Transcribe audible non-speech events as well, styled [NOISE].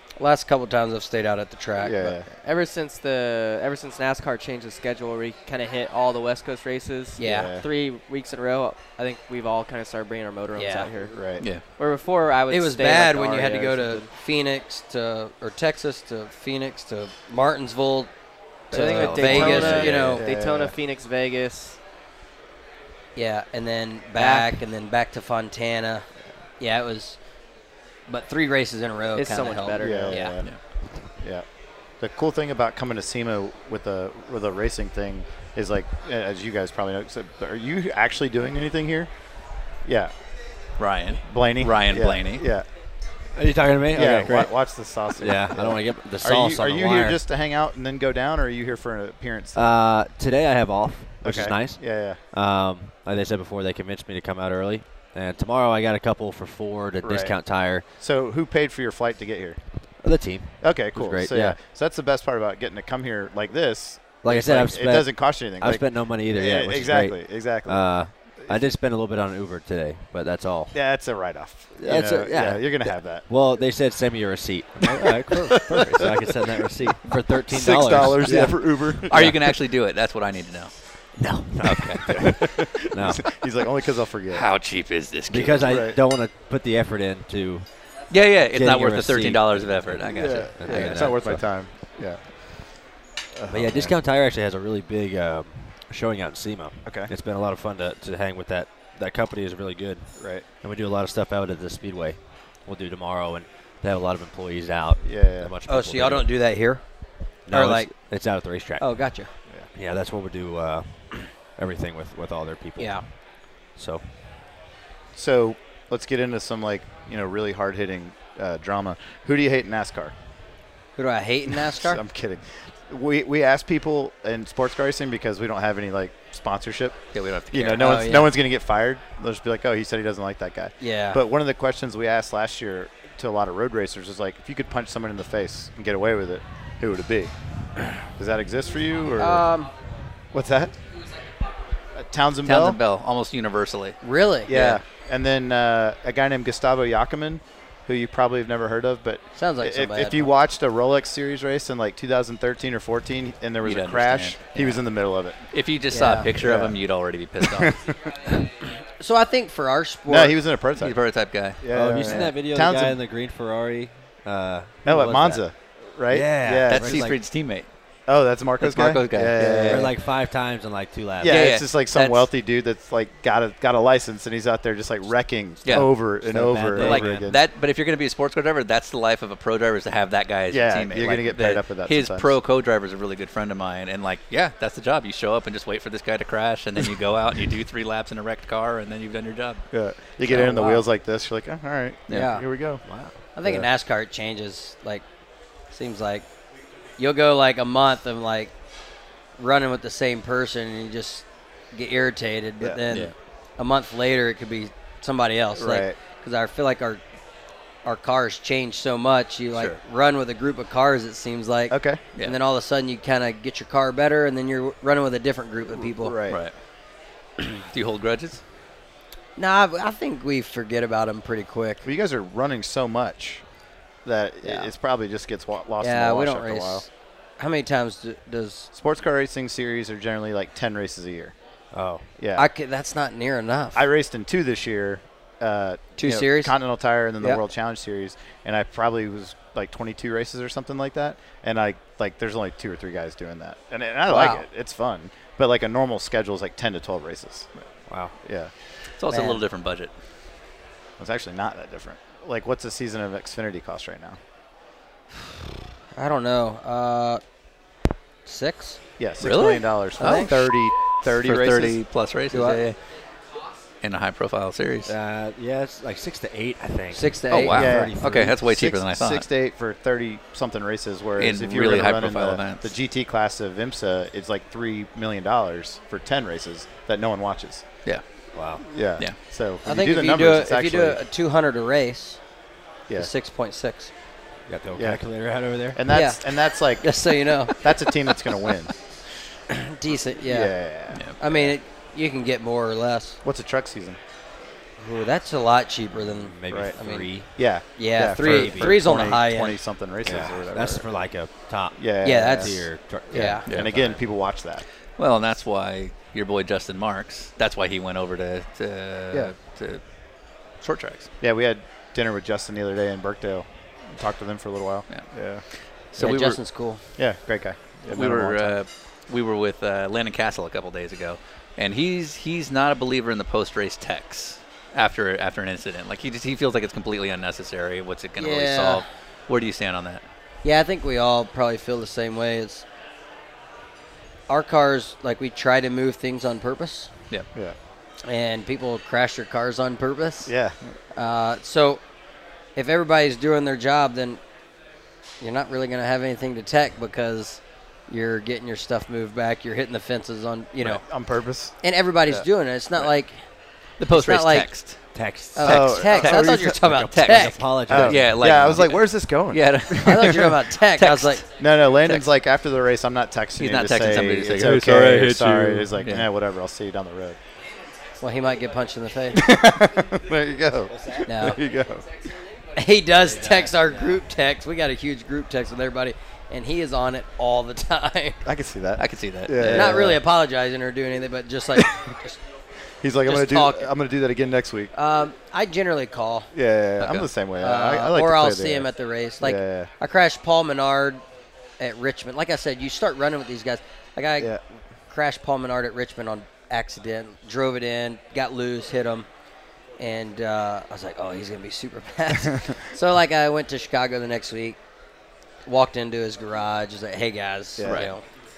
last couple times I've stayed out at the track. yeah, but- yeah. Ever since the ever since NASCAR changed the schedule, where we kind of hit all the West Coast races, Yeah. Yeah. three weeks in a row, I think we've all kind of started bringing our motorhomes Yeah. out here. Right. Yeah. Where before I would It was stay, like, bad the when you had to REO go or to something. Phoenix to or Texas to Phoenix to Martinsville to I think uh, with Daytona, Vegas, you know, yeah. Daytona, Phoenix, Vegas. yeah, and then back and then back to Fontana. Yeah, it was but three races in a row It's so kinda much helped. better. Yeah, Yeah. yeah, yeah. The cool thing about coming to SEMA with the with the racing thing is like, uh, as you guys probably know, so are you actually doing anything here? Yeah, Ryan. Blaney. Ryan Yeah, Blaney. Yeah, Are you talking to me? yeah. Okay, great. wa- watch the sausage. Yeah, I don't want to get the Are sauce you, are on the you wire. here just to hang out and then go down, or are you here for an appearance? uh, today I have off, which Okay. is nice. Yeah, Um, like they said before, they convinced me to come out early, and tomorrow I got a couple for Ford at Right. Discount Tire. yeah. So, who paid for your flight to get here? The team, Okay, cool. great, So yeah. yeah. so that's the best part about getting to come here like this. like I It's said, like, I've spent it doesn't cost you anything. I've like, spent no money either Yeah, yet, which exactly, is exactly. great. Uh, I did spend a little bit on Uber today, but that's all. yeah, it's a write-off. you That's a- know? yeah. you're gonna have that. Well, they said send me your receipt. I'm like, all right, [LAUGHS] cool, perfect. So I can send that receipt for thirteen Six dollars, yeah. for Uber. [LAUGHS] Are you going to actually do it? That's what I need to know. [LAUGHS] No, okay, no, He's like, only because I'll forget. How cheap is this? Kid? because I Right. don't want to put the effort in to. yeah, yeah, it's not Getting a worth the thirteen dollars of effort. I Yeah, got yeah, you. I got it's not that, worth my so. time. Yeah. Uh-huh. But yeah, Discount Tire actually has a really big um, showing out in SEMA. Okay. It's been a lot of fun to, to hang with that. That company is really good. Right. And we do a lot of stuff out at the Speedway. We'll do tomorrow, and they have a lot of employees out. Yeah, yeah. A bunch of Oh, people so y'all there. don't do that here? No, or it's, like- it's out at the racetrack. Oh, gotcha. Yeah, that's where we do uh, everything with, with all their people. Yeah. So So let's get into some like you know really hard hitting uh, drama. Who do you hate in NASCAR? Who do I hate in NASCAR? I'm kidding. We we ask people in sports car racing because we don't have any like sponsorship. Yeah, we don't have [LAUGHS] to. You know, care. no Oh, one's yeah. no one's gonna get fired. They'll just be like, oh, he said he doesn't like that guy. yeah. But one of the questions we asked last year to a lot of road racers is like, if you could punch someone in the face and get away with it, who would it be? Does that exist for you, or um, what's that? Uh, Townsend, Townsend Bell. Bell almost universally. really? Yeah. and then uh, a guy named Gustavo Yakiman, who you probably have never heard of, but Sounds like i- if, somebody if I'd you know. watched a Rolex Series race in like 2013 or 14, and there was You'd a crash, understand. he was in the middle of it. If you just saw Yeah. a picture of Yeah. him, you'd already be [LAUGHS] pissed off. So I think for our sport, no, he was in a He's a prototype. prototype guy. Yeah, oh, have you seen yeah. that video? Townsend. The guy in the green Ferrari. Uh, No, who at was Monza, right? Yeah, That's Right, C like- Street's teammate. Oh, that's Marco's That's Marco's guy. guy. Yeah, yeah, that? yeah. Or like five times in like two laps. Yeah, Yeah, yeah. it's just like some That's- wealthy dude that's like got a got a license and he's out there just like wrecking Yeah. over and a bad over day, and like over again. that. But if you're going to be a sports car driver, that's the life of a pro driver is to have that guy as Yeah, your teammate. you're Like, gonna get the- paired up with that His sometimes. pro co-driver is a really good friend of mine, and like, yeah, that's the job. You show up and just wait for this guy to crash, and then you go out and you do three laps in a wrecked car, and then you've done your job. yeah. You get in Oh, on the wow. wheels like this, you're like, oh, all right, Yeah. here we go. I think in NASCAR it changes. Like, seems like you'll go like a month of like running with the same person, and you just get irritated. But Yeah. then Yeah. a month later, it could be somebody else. Right. Because I feel like our our cars change so much. You like run with a group of cars. It seems like Okay. Yeah. And then all of a sudden, you kind of get your car better, and then you're running with a different group of people. Right. Right. do you hold grudges? No, I, I think we forget about them pretty quick. But you guys are running so much that it Yeah. it's probably just gets wa- lost in Yeah, the wash we don't after a while. race. How many times do, does Sports car racing series are generally like 10 races a year. Oh, Yeah. I I, could, that's not near enough. raced in two this year. Uh, Two you know, series? Continental Tire and then the Yep. World Challenge Series, and I probably was like 22 races or something like that. And I like there's only two or three guys doing that, and, and I like Wow. it. It's fun, but like a normal schedule is like 10 to 12 races. wow. Yeah, It's also Man. a little different budget. it's actually not that different. Like, what's a season of Xfinity cost right now? I don't know. Uh, six. Yeah, six Really? million dollars for Oh. 30, 30 for races. 30 plus races. Do I- yeah, yeah. In a high profile series. Uh, yeah, it's like six to eight, I think. Six to Oh, eight. wow. Yeah, Okay, that's way six- cheaper than I thought. Six to eight for thirty something races, whereas In if you're really gonna run in high-profile the, events. the GT class of IMSA, it's like three million dollars for ten races that no one watches. yeah. Wow. Yeah, Yeah. So I when think you do if, the you numbers, do a, it's if you actually do a 200 a race, yeah. it's 6.6. Got the old Yeah. calculator out over there. and that's and that's [LAUGHS] like Just so [LAUGHS] you know, that's a team that's going to win. decent. yeah. Yeah. I mean, it, you can get more or less. What's a truck season? Ooh, that's a lot cheaper than Maybe Right. I mean- three. Yeah. Yeah, three- three's on the high end. Twenty something races or yeah, whatever. that's for like a top yeah. Yeah, that's- tier. Tr- yeah. And again, people watch that. Well, and that's why your boy Justin Marks, that's why he went over to, to, to short tracks. Yeah, we had dinner with Justin the other day in Burkdale. Talked to them for a little while. Yeah. Yeah. So yeah, we were, Justin's cool. Yeah, great guy. Yeah, we known him a long were time. uh, we were with uh, Landon Castle a couple days ago, and he's he's not a believer in the post race texts after after an incident. Like he just he feels like it's completely unnecessary. What's it going to really Yeah. solve? Where do you stand on that? Yeah, I think we all probably feel the same way. It's our cars, like we try to move things on purpose, Yeah, yeah. and people crash their cars on purpose. Yeah. Uh, so if everybody's doing their job, then you're not really going to have anything to tech because you're getting your stuff moved back. You're hitting the fences on, you know, on purpose. and everybody's doing it. It's not like the post race not like- text. Text. oh, Text. text. text. I Text. thought you were talking about Text. text. Oh, Apologize. yeah, like- yeah, I was like, where's this going? Yeah, [LAUGHS] I thought you were talking about tech. I was like, No, no, Landon's like, after the race, I'm not texting He's you not to texting say, somebody to say, it's "Hey, okay, sorry, I hit sorry." you. He's like, Yeah. yeah. whatever, I'll see you down the [LAUGHS] road. well, he might get punched in the [LAUGHS] face. there you go. No. There you go. He does text our group text. We got a huge group text with everybody, and he is on it all the [LAUGHS] time. I can see that. I can see that. Yeah. Not really apologizing or doing anything, but just [LAUGHS] like, just, He's like, I'm gonna Just do. talking. I'm gonna do that again next week. um, I generally call, Yeah, yeah, yeah. I'm Uh, Okay. the same way. uh, I, I like or to I'll play see the- him at the race. Like Yeah. I crashed Paul Menard at Richmond. Like I said, you start running with these guys. Like I Yeah. crashed Paul Menard at Richmond on accident, drove it in, got loose, hit him. And uh, I was like, oh, he's going to be [LAUGHS] super [LAUGHS] fast. so, like, I went to Chicago the next week, walked into his garage, was like, hey, guys, Yeah. you Right. know,